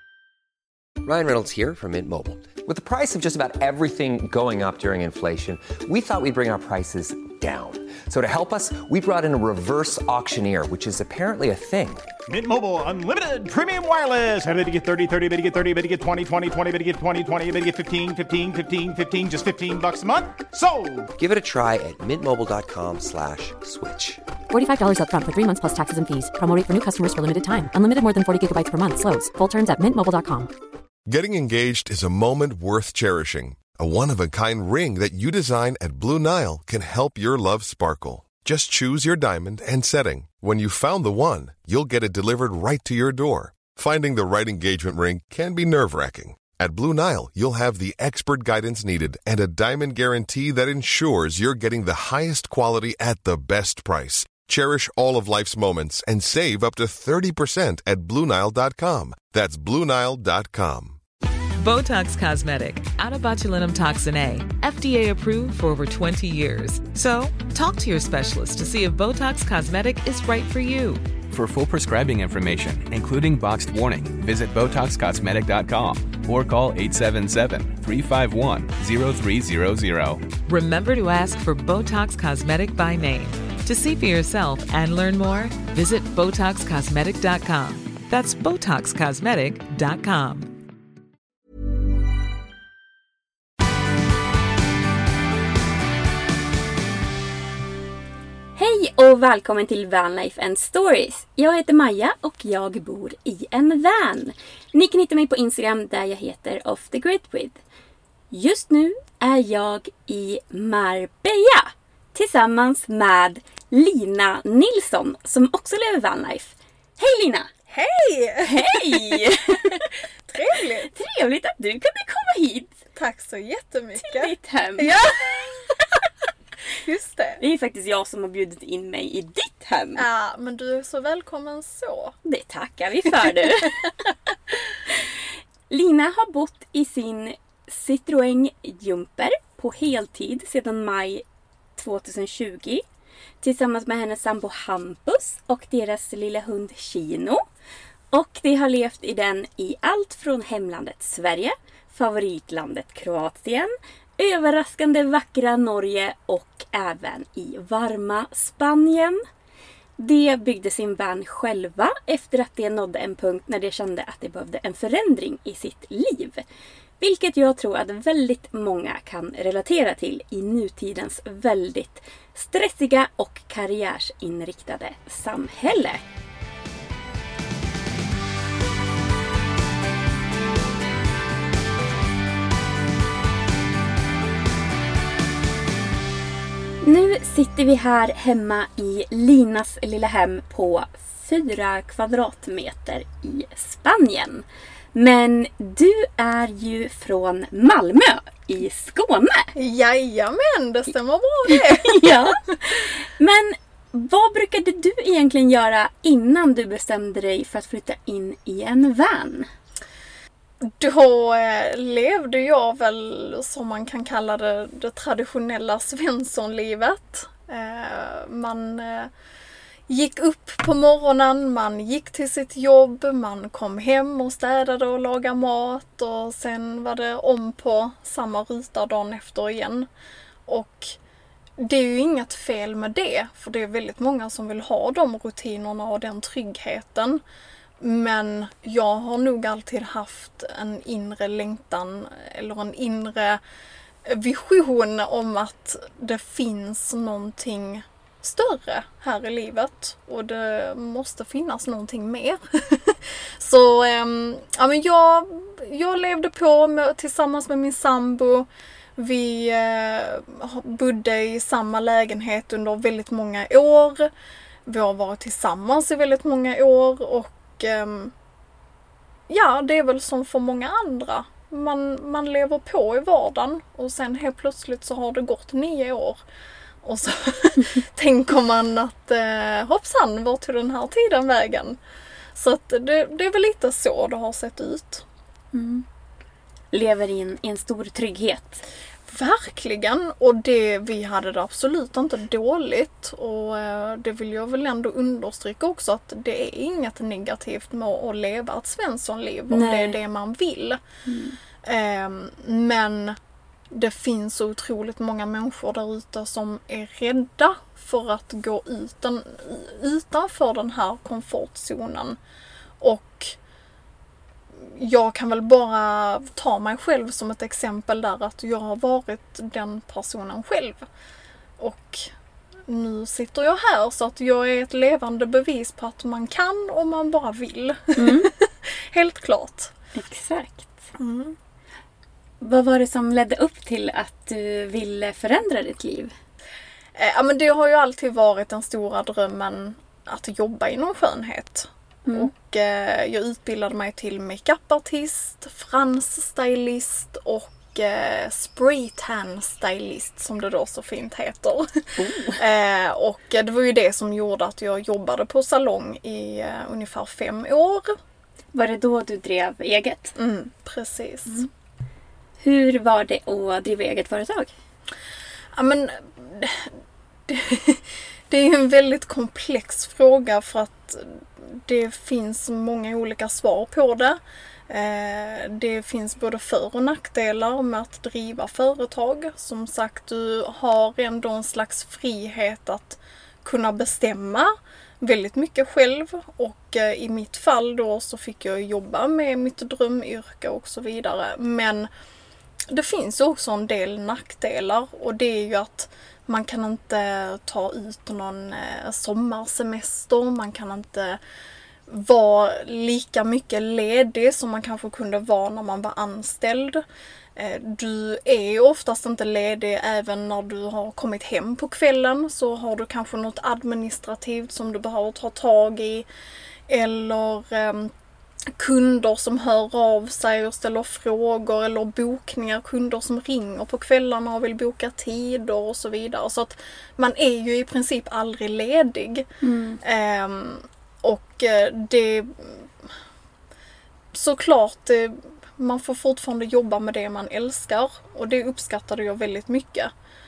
Ryan Reynolds här från Mint Mobile. Med priset på nästan allt som går upp under inflationen, trodde vi att vi skulle bring våra priser down. So to help us, we brought in a reverse auctioneer, which is apparently a thing. Mint Mobile unlimited premium wireless. Ready to get 30, 30, bit to get 30, bit to get 20, 20, 20, bit to get 20, 20, bit to get 15, 15, 15, 15 just 15 bucks a month. So, Give it a try at mintmobile.com slash switch. $45 up front for three months plus taxes and fees. Promo rate for new customers for limited time. Unlimited more than 40 gigabytes per month. Slows. Full terms at mintmobile.com. Getting engaged is a moment worth cherishing. A one of a kind ring that you design at Blue Nile can help your love sparkle. Just choose your diamond and setting. When you've found the one, you'll get it delivered right to your door. Finding the right engagement ring can be nerve wracking. At Blue Nile, you'll have the expert guidance needed and a diamond guarantee that ensures you're getting the highest quality at the best price. Cherish all of life's moments and save up to 30% at BlueNile.com. That's BlueNile.com. Botox Cosmetic, out of botulinum toxin A, FDA approved for over 20 years. So, talk to your specialist to see if Botox Cosmetic is right for you. For full prescribing information, including boxed warning, visit BotoxCosmetic.com or call 877-351-0300. Remember to ask for Botox Cosmetic by name. To see for yourself and learn more, visit BotoxCosmetic.com. That's BotoxCosmetic.com. och välkommen till Vanlife and Stories. Jag heter Maja och jag bor i en van. Ni kan hitta mig på Instagram där jag heter Off the Grid With. Just nu är jag i Marbella tillsammans med Lina Nilsson som också lever vanlife. Hej Lina! Hej! Hej! Trevligt! Trevligt att du kunde komma hit Tack så jättemycket. till ditt hem. Ja! Just det. Det är faktiskt jag som har bjudit in mig i ditt hem. Ja, men du är så välkommen så. Det tackar vi för du. Lina har bott i sin Citroën Jumper på heltid sedan maj 2020 tillsammans med hennes sambo Hampus och deras lilla hund Chino. Och de har levt i den i allt från hemlandet Sverige, favoritlandet Kroatien, överraskande vackra Norge och även i varma Spanien. De byggde sin van själva efter att de nådde en punkt när de kände att de behövde en förändring i sitt liv. Vilket jag tror att väldigt många kan relatera till i nutidens väldigt stressiga och karriärsinriktade samhälle. Sitter vi här hemma i Linas lilla hem på fyra kvadratmeter i Spanien. Men du är ju från Malmö i Skåne. Jajamän, det stämmer bra det. ja. Men vad brukade du egentligen göra innan du bestämde dig för att flytta in i en van? Då eh, levde jag väl som man kan kalla det, det traditionella svenssonlivet. Eh, man eh, gick upp på morgonen, man gick till sitt jobb, man kom hem och städade och lagade mat och sen var det om på samma ruta dagen efter igen. Och det är ju inget fel med det, för det är väldigt många som vill ha de rutinerna och den tryggheten. Men jag har nog alltid haft en inre längtan eller en inre vision om att det finns någonting större här i livet och det måste finnas någonting mer. Så ähm, ja, men jag, jag levde på med, tillsammans med min sambo. Vi eh, bodde i samma lägenhet under väldigt många år. Vi har varit tillsammans i väldigt många år och ehm, ja, det är väl som för många andra. Man, man lever på i vardagen och sen helt plötsligt så har det gått nio år. Och så tänker man att eh, hoppsan, vart tog den här tiden vägen? Så att det, det är väl lite så det har sett ut. Mm. Lever i en, i en stor trygghet. Verkligen! Och det, vi hade det absolut inte dåligt. Och eh, det vill jag väl ändå understryka också att det är inget negativt med att leva ett Svenssonliv om det är det man vill. Eh, men det finns så otroligt många människor där ute som är rädda för att gå ut den, utanför den här komfortzonen. Och jag kan väl bara ta mig själv som ett exempel där att jag har varit den personen själv. Och nu sitter jag här så att jag är ett levande bevis på att man kan om man bara vill. Helt klart. Exakt. Mm. Vad var det som ledde upp till att du ville förändra ditt liv? Eh, Ja men det har ju alltid varit den stora drömmen att jobba inom skönhet. Och eh, jag utbildade mig till makeupartist, fransstylist och eh, spraytan stylist som det då så fint heter. eh, och eh, det var ju det som gjorde att jag jobbade på salong i eh, ungefär fem år. Var det då du drev eget? Mm, precis. Hur var det att driva eget företag? Ja, men, det, det är ju en väldigt komplex fråga för att det finns många olika svar på det. Eh, det finns både för och nackdelar med att driva företag. Som sagt, du har ändå en slags frihet att kunna bestämma väldigt mycket själv och eh, i mitt fall då så fick jag jobba med mitt drömyrke och så vidare. Men det finns också en del nackdelar och det är ju att man kan inte ta ut någon eh, sommarsemester, man kan inte vara lika mycket ledig som man kanske kunde vara när man var anställd. Eh, du är ju oftast inte ledig även när du har kommit hem på kvällen så har du kanske något administrativt som du behöver ta tag i. Eller ehm, kunder som hör av sig och ställer frågor eller bokningar, kunder som ringer på kvällarna och vill boka tider och så vidare. Så att man är ju i princip aldrig ledig. Ehm, och eh, det... Såklart, det, man får fortfarande jobba med det man älskar och det uppskattade jag väldigt mycket.